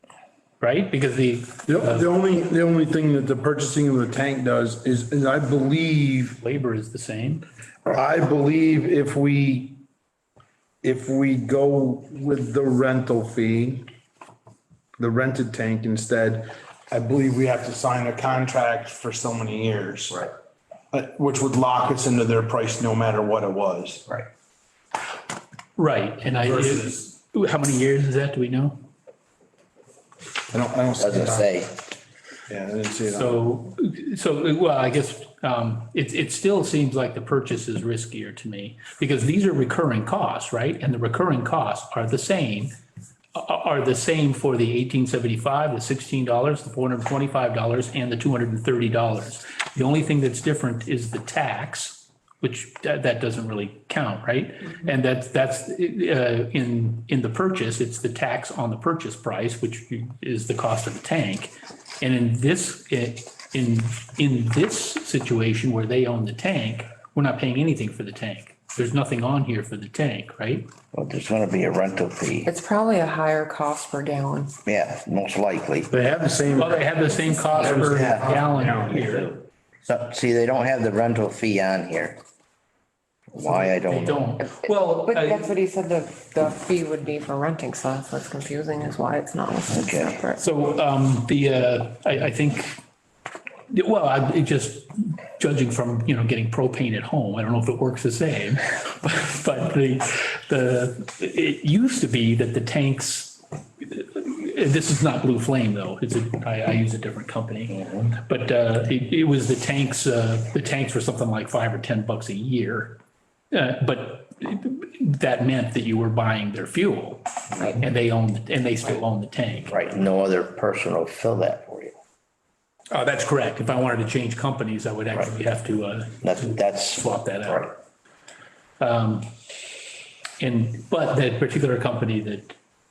Right? Because the, The, the only, the only thing that the purchasing of the tank does is, is I believe, labor is the same. I believe if we, if we go with the rental fee, the rented tank instead, I believe we have to sign a contract for so many years. Right. Uh, Which would lock us into their price no matter what it was. Right. Right, and I, Versus- how many years is that, do we know? I don't, I don't. see Doesn't that. say. Yeah, I didn't see that. So, so, well, I guess, um, it, it still seems like the purchase is riskier to me, because these are recurring costs, right? And the recurring costs are the same, a- a- are the same for the eighteen seventy-five, the sixteen dollars, the four hundred and twenty-five dollars, and the two hundred and thirty dollars. The only thing that's different is the tax, which that, that doesn't really count, right? And that's, that's, uh, in, in the purchase, it's the tax on the purchase price, which is the cost of the tank. And in this, in, in this situation where they own the tank, we're not paying anything for the tank. There's nothing on here for the tank, right? Well, there's gonna be a rental fee. It's probably a higher cost per gallon. Yeah, most likely. They have the same. Well, they have the same cost per Yeah. gallon here. So, see, they don't have the rental fee on here. Why, I They don't know. don't. Well, uh, But that's I- what he said the, the fee would be for renting, so that's what's confusing is why it's not listed Okay. separate. so, um, the, uh, I, I think, well, I, it just judging from, you know, getting propane at home, I don't know if it works the same. But, but the, the, it used to be that the tanks this is not Blue Flame though, it's a, I, I use a different company. But, uh, it, it was the tanks, uh, the tanks were something like five or 10 bucks a year. Uh, but that meant that you were buying their fuel and they owned, and they still own the tank. Right, no other person will fill that for you. Uh, that's correct. If I wanted to change companies, I would actually have to, uh, That's, that's. swap that out. Right. And, but that particular company that